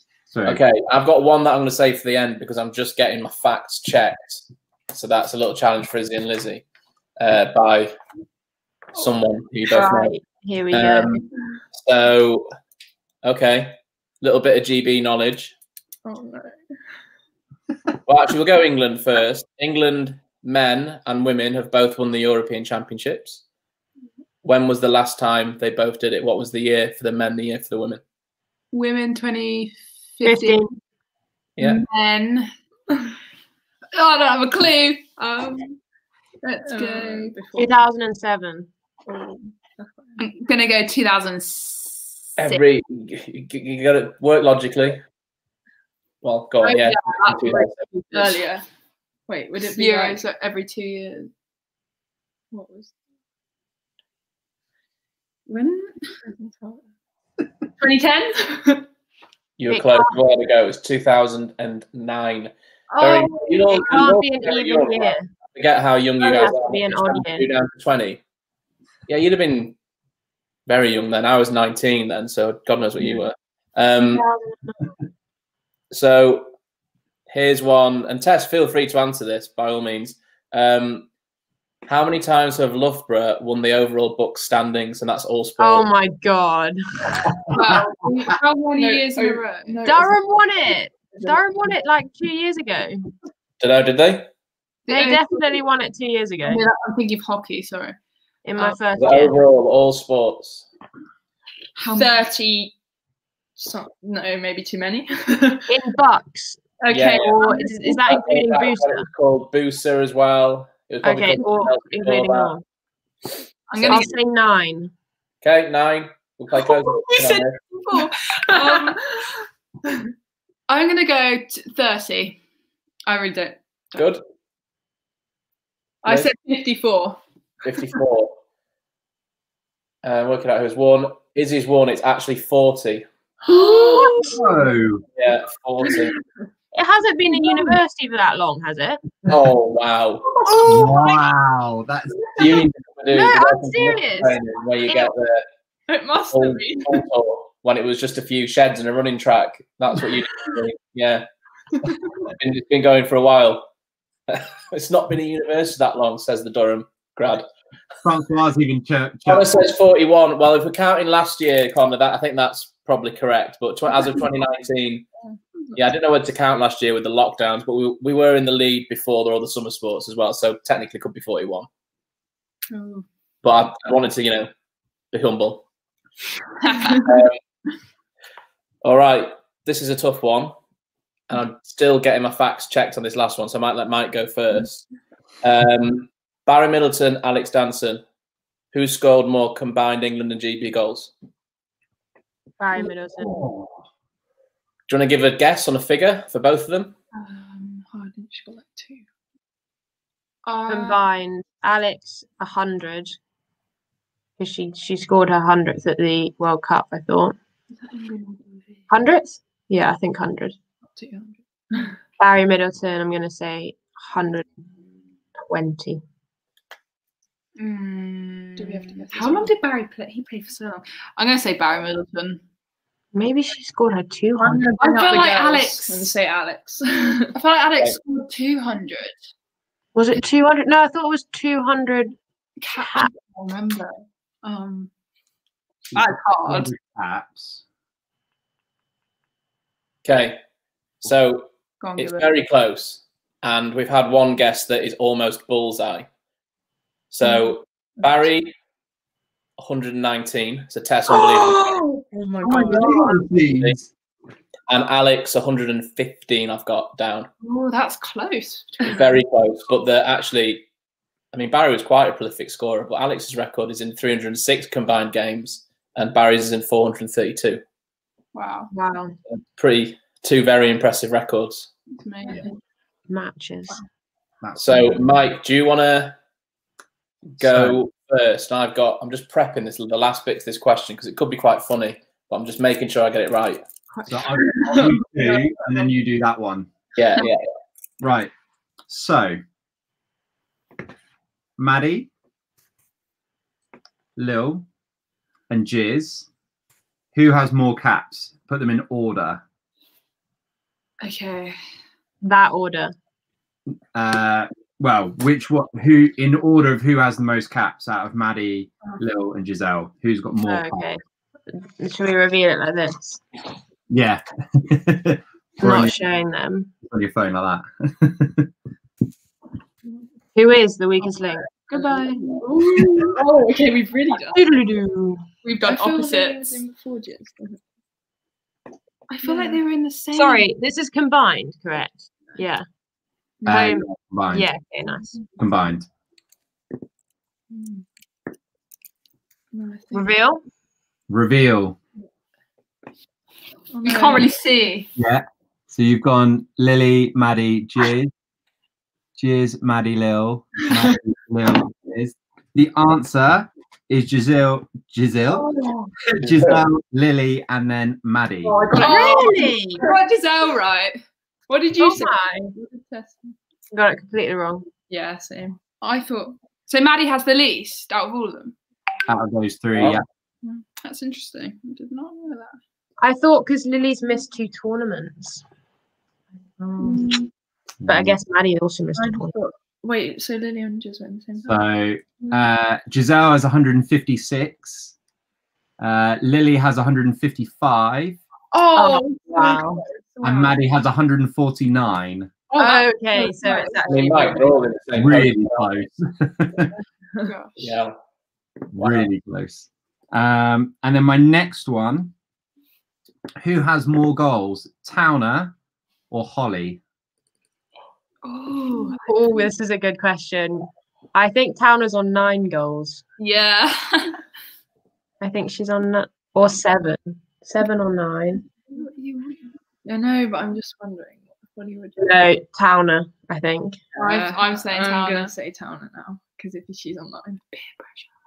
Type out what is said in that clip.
Sorry. Okay, I've got one that I'm going to say for the end because I'm just getting my facts checked. So that's a little challenge for Izzy and Lizzie uh, by someone who you both know. Right, here we go. Um, so, okay, little bit of GB knowledge. oh, no. Well, actually, we'll go England first. England men and women have both won the European Championships. When was the last time they both did it? What was the year for the men, the year for the women? Women 2015. 15. Yeah. Men. Oh, I don't have a clue. Um, let's Uh, go. before- 2007. I'm gonna go 2006. Every you, you got to work logically. Well, go on. Oh, Yeah. yeah, earlier. Wait, would it be like- Euros so every two years. what was When? 2010? You were It close. Uh, Where to go? It was 2009. Very, Oh, you know, It you can't know be an very even young, year. Forget how young you It guys has to are. be an It's odd year. down to 20. Yeah, you'd have been very young then. I was 19 then, so God knows what you were. Um, so here's one, and Tess, feel free to answer this by all means. Um, how many times have Loughborough won the overall book standings, and that's all sport? Oh my god. wow. How many No, years in a oh, row? no, Durham won it. Durham won it like two years ago. Don't know, did they? They Yeah. definitely won it two years ago Yeah, I'm thinking of hockey. Sorry. In my Oh. first The year. overall, all sports. How 30. So, no, maybe too many. In BUCS. Yeah. okay. Or is, is that including That's what it BUSA? was called BUSA as well. It was Okay, or something else before including all. I'm I'll gonna say nine. Okay, nine. We'll play close. We said Four. Um, I'm gonna go t- thirty. I really don't. Good. I Liz? said fifty-four. 54. Uh, working out who's won. Izzy's won. It's actually 40. Oh, Yeah, 40. It hasn't been in university for that long, has it? Oh, wow. wow. That's You need to do No, I'm serious. Where you get the It must full, have been. when it was just a few sheds and a running track. That's what you do. Yeah. It's been, it's been going for a while. it's not been in university that long, says the Durham grad. Francois even church. Connor says 41. Well, if we're counting last year, Connor, that I think that's probably correct. But tw- as of 2019, yeah, I didn't know where to count last year with the lockdowns, but we, we were in the lead before there were all the summer sports as well. So technically, could be 41. Oh. But I, I wanted to, you know, be humble. All right, this is a tough one, and I'm still getting my facts checked on this last one, so I might let Mike go first. Um, Barry Middleton, Alex Danson, who scored more combined England and GB goals? Barry Middleton. Oh. Do you want to give a guess on a figure for both of them? um, oh, I didn't sure like two. Uh, Combined, Alex a hundred. Because she she scored her hundredth at the World Cup, I thought. Hundredth? Yeah, I think hundred. 200. Barry Middleton, I'm gonna say hundred twenty. Mm, Do we have to guess How long well? did Barry play? He played for so long. I'm gonna say Barry Middleton. Maybe she scored her two I'm hundred. gonna I up feel the like Alex- and say Alex. I feel like Alex Okay. scored 200. Was it two hundred? No, I thought it was two hundred. Cat, I don't remember. Um, that's hard. 100 caps. Okay, so on, it's give it. very close, and we've had one guess that is almost bullseye. So mm. Barry, 119. It's a test, unbelievable. oh my Oh my god. God, and Alex 115 I've got down. Oh, that's close. Very close, but the actually I mean Barry was quite a prolific scorer, but Alex's record is in 306 combined games and Barry's is in 432. Wow, Wow, Pretty two very impressive records. it's amazing. matches. That's So Mike, do you want to go first? I've got I'm just prepping this the last bit to this question because it could be quite funny, but I'm just making sure I get it right. So I'll, I'll do and then you do that one. Yeah, yeah. Right. So, Maddie, Lil, and Jizz. Who has more caps? Put them in order. Okay. That order. Uh, well, which one? Who in order of who has the most caps out of Maddie, mm. Lil, and Giselle? Who's got more? caps? Okay. Should we reveal it like this? Yeah. I'm on, not showing them. on your phone like that. Who is the weakest link? Goodbye. Oh, okay, we've really done. Doodle-doo. We've done I feel like they were opposites. in before, Jess. I feel like they were in the same. Sorry, this is combined, correct? Yeah. Uh, Home- combined. yeah. Okay. Nice. Combined. No, Reveal. Reveal. oh, You can't really see. Yeah. So you've gone Lily, Maddie, Jizz, Jizz, Maddie, Lil, Maddie, Lil, Jizz. The answer is Giselle, Giselle, Giselle, Lily, and then Maddie. Oh, I got it. Really? I got Giselle right. What did you Oh say? my. Got it completely wrong. Yeah, same. I thought. So Maddie has the least out of all of them. Out of those three, Oh. yeah. That's interesting. I did not know that. I thought because Lily's missed two tournaments. Mm. But I guess Maddie also missed I a tournament. thought, wait, so Lily and Jess went the same time? So uh, Giselle has 156. Uh, Lily has 155, Oh, Wow. And Maddie has 149. oh okay, so it's I mean, actually they're all in the same Really place. close. gosh. Yeah. Wow. really close. Um, and then my next one who has more goals, Towner or Holly? Oh, Oh, this is a good question. I think Towner's on nine goals. yeah. I think she's on, or seven, seven or nine. What do? I know, but I'm just wondering what do you would do. No, Towner, I think. I'm- I'm saying I'm Towner. gonna say Towner now because if she's online, peer pressure.